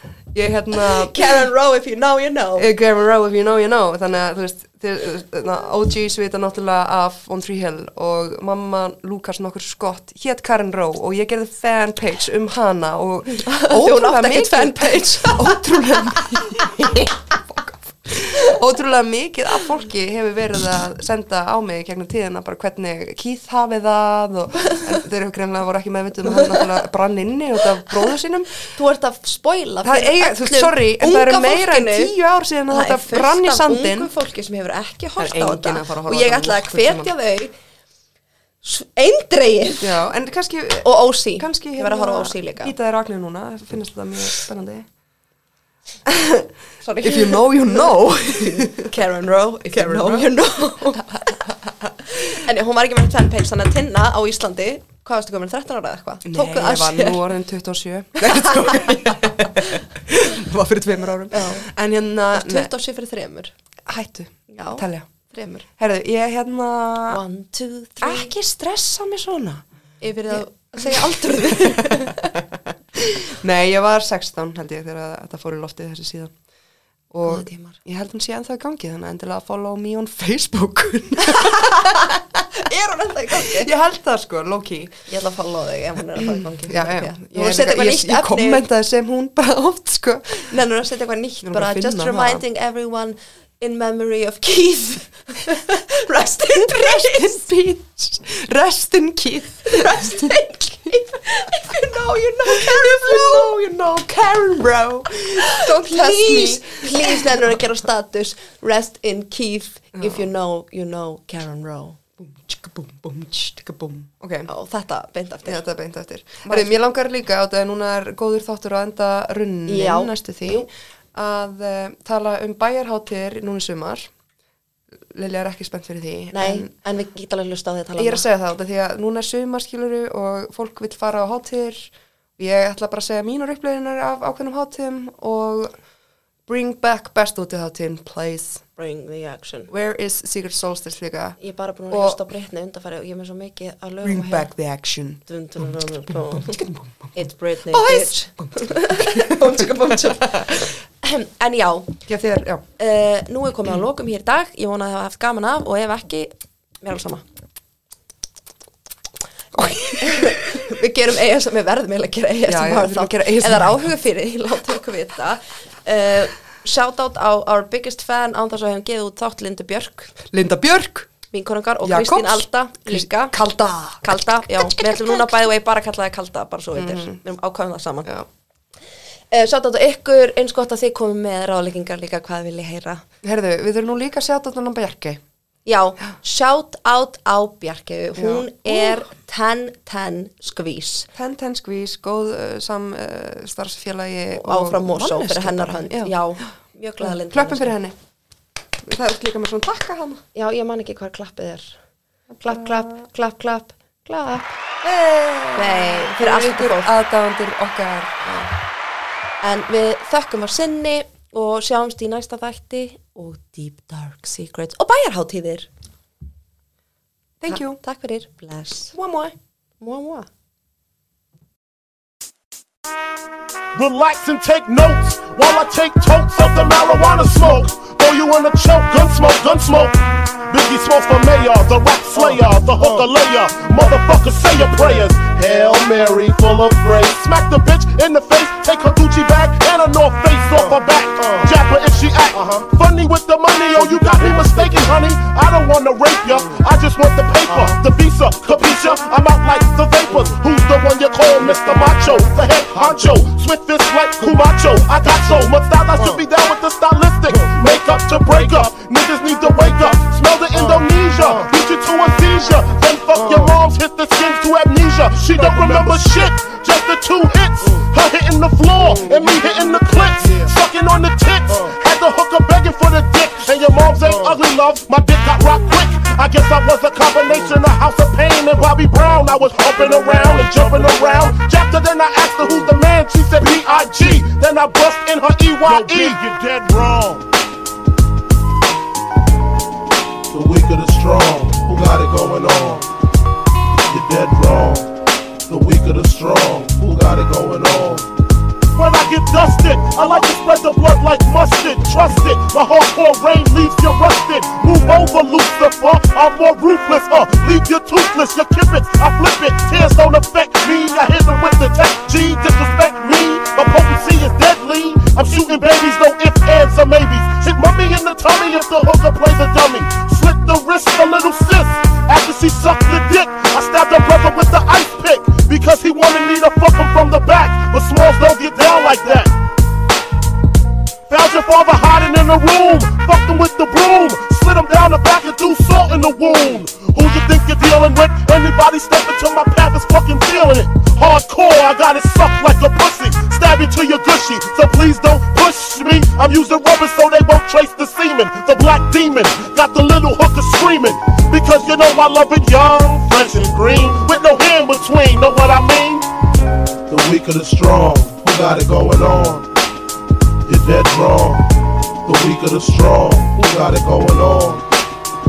ég hérna Karen Rowe if you know you know Eh, Graham Rowe if you know you know þannig að þú veist þið- þarna, OGs vita náttúrulega af On Three Hill og mamma Lukas nokkur skott hétt Karen Rowe og ég gerði fanpage um hana og Hún ótrúlega átti ekkert mikið fanpage ótrúlega mikið Fuck off. ótrúlega mikið af fólki hefur verið að senda á mig gegnum tíðina bara hvernig Keith hafi það og en þeir eru greinlega voru ekki meðvitið um að hann náttúrulega brann inni út af bróðu sínum Þú ert að spoila Það fyrir eiga, þú veist, öllu sorry, en það unga eru meira en fólkinu. tíu ár síðan að Það er þetta brann í fullt af sandinn. ungu fólki sem hefur ekki Það er hort á enginn þetta að fara að horfa og á ég þetta ætla að nokkurn hvetja þau eindreið Já, en kannski eh, og ósí kannski hérna Ég verð að horfa á ósí líka Íta þér agni núna, finnst þetta mjög spennandi Sorry. If you know, you know Karen Rowe if Karen you know Rowe. you know En hún var ekki með fanpage þannig að Tinna á Íslandi hvað varstu komin 13 ára eða eitthvað Nei, ég Tók það að var sér. nú orðin 27 Nei, þetta tók Það var fyrir tveimur árum Já. En hérna, nei, 27 fyrir þremur hættu, Já, telja þremur Herðu, ég hérna 1, 2, 3 Ekki stressa mig svona Yfir það að segja aldrei Nei, ég var 16 held ég þegar þetta fór í loftið þessi síðan Góða Og tímar. ég held hún sé ennþá í gangi þannig að endilega follow me on Facebook Er hún alltaf í gangi? Ég held það sko, low-key Ég ætla að follow þig ef hún er alltaf í gangi já, já, já. Nú Ég, setja ég, eitthvað ég, nýtt ég efni kommentaði sem hún bara oft sko. Nei, nú er að setja eitthvað nýtt Ég er bara bara að Just finna það. reminding everyone in memory of Keith Rest in peace Beach, rest in Keith Rest in peace If you know, you know If you know, you know, Karen bro Don't please, test me please nennur að gera status Rest in Keith If you know, you know Karen Rowe Búm, tjika, búm, búm, tjika, búm. Ok, og þetta beint eftir þetta er beint eftir. Heru, mér langar líka á þetta að núna er góður þáttur að enda runnin Já. næstu því Jú. að uh, tala um bæjarháttir núna í sumar. Lilja er ekki spennt fyrir því. Nei, en en, við getum alveg hlusta á því að tala Ég er að segja það út af því að núna er sumarskiluru og fólk vil fara á hátíðir. Ég ætla bara að segja mínur uppleginar af ákveðnum hátíðum og bring back best út í hátíðin, please. Bring the action Where is Secret Solstice líka? Ég er bara búin að Og- hlusta á breytni undarfæri og ég er með svo mikið að lögum Bring back the action. Dun, dun, dun, dun, dun. It's Britney Boys! Bómtjaka, bómtjaka En já, Já, þér, já. uh, nú er komið að lokum hér í dag Ég vona að það hafa haft gaman af og ef ekki Mér er alveg sama Við gerum ASMR, við verðum eiginlega að gera Já, já, við þurfum að ASMR þátt. gera Ef það er ASMR. áhuga fyrir, því, látið okkur vita uh, Shoutout á our biggest fan án þess að við hefum geðið út þátt Lindu Björk Linda Björk. vinkonungar og Jakobs. Kristín Alda Krist- líka Kalda. Kalda, já, við ætlum núna bæði vegi bara að kalla það Kalda Mm. bara svo veitir, við erum ákvæðum það saman Já. uh, Sjátt á ykkur, eins gott að þið komum með ráðleggingar líka hvað þið viljið heyra Herðu, við þurfum nú líka að sjá þetta á Bjarki. Já, sjátt átt á Bjarki hún Já. er 10-10 skvís Ten Ten Squeeze, góð uh, sam uh, starfsfélagi áfram Mosó manneskja fyrir hennar bara, hönd Já. Já, mjög glæða lind Klöppum fyrir henni. Það er líka með svona takka hana. Já, ég man ekki hvað klappið er Klapp, klapp, klapp, klapp, klapp Hey. Nei, fyrir allt þetta ykkur fólk aðdáðandur okkar. En við þökkum á sinni og sjáumst í næsta þætti og Deep Dark Secrets og bæjarháttíðir. Thank you. Ta takk fyrir. Bless. Mua mua. Mua mua. Relax and take notes while I take totes of the marijuana smoke. Throw you in a choke, gun smoke, gun smoke. Biggie smokes for mayor, the rap slayer, the hooker layer. Motherfucker, say your prayers. Hail Mary, full of grace. Smack the bitch in the face, take her Gucci bag and a North Face off her back. Jack her if she act funny with the money. Oh, you got me mistaken, honey. I don't wanna rape ya, I just want the paper, the visa, capisha. I'm out like the vapors. Who's the one you call Mr. Macho? The head honcho, swift fist like Kumacho. I got so much style, I should be down with the stylistic. Makeup to break up, niggas need to wake up. Smell the Indonesia, beat you to a seizure. Then fuck your moms, hit the skins to amnesia. She don't remember shit, just the two hits. Her hitting the floor and me hitting the clips. Sucking on the tits, had the hooker begging for the dick. And your mom's ain't ugly love, my dick got rock quick. I guess I was a combination of House of Pain and Bobby Brown. I was humping around and jumping around. Chapter, then I asked her who's the man. She said B.I.G. Then I bust in her E E.Y.E. you're dead wrong. The weak of the strong, who got it going on? You're dead wrong. The weak of the strong, who got it going on? when I get dusted. I like to spread the blood like mustard. Trust it, my hardcore rain leaves you rusted. Move over, Lucifer. I'm more ruthless, huh? Leave you toothless, you kip it. I flip it. Tears don't affect me. I hit them with the tech G. Disrespect me. My potency is deadly. I'm shooting babies, no ifs, ands, or maybes. Hit mummy in the tummy if the hooker plays a dummy. Slit the wrist, a little sis. After she sucked the dick, I stabbed her brother with the ice pick because he wanted me to fuck him from the back. But Smalls don't get down like that. Found your father hiding in the room. Fucked him with the broom. Slid him down the back and threw salt in the wound. Who you think you're dealing with? Anybody stepping to my path is fucking feeling it. Hardcore, I got it sucked like a pussy. Stab you to your gushy, so please don't push me. I'm using rubber so they won't trace the semen. The black demon got the little hooker screaming. Because you know I love it young, fresh and green. With no hand between, know what I mean? The weak of the strong, who got it going on? You're dead wrong. The weak of the strong, who got it going on?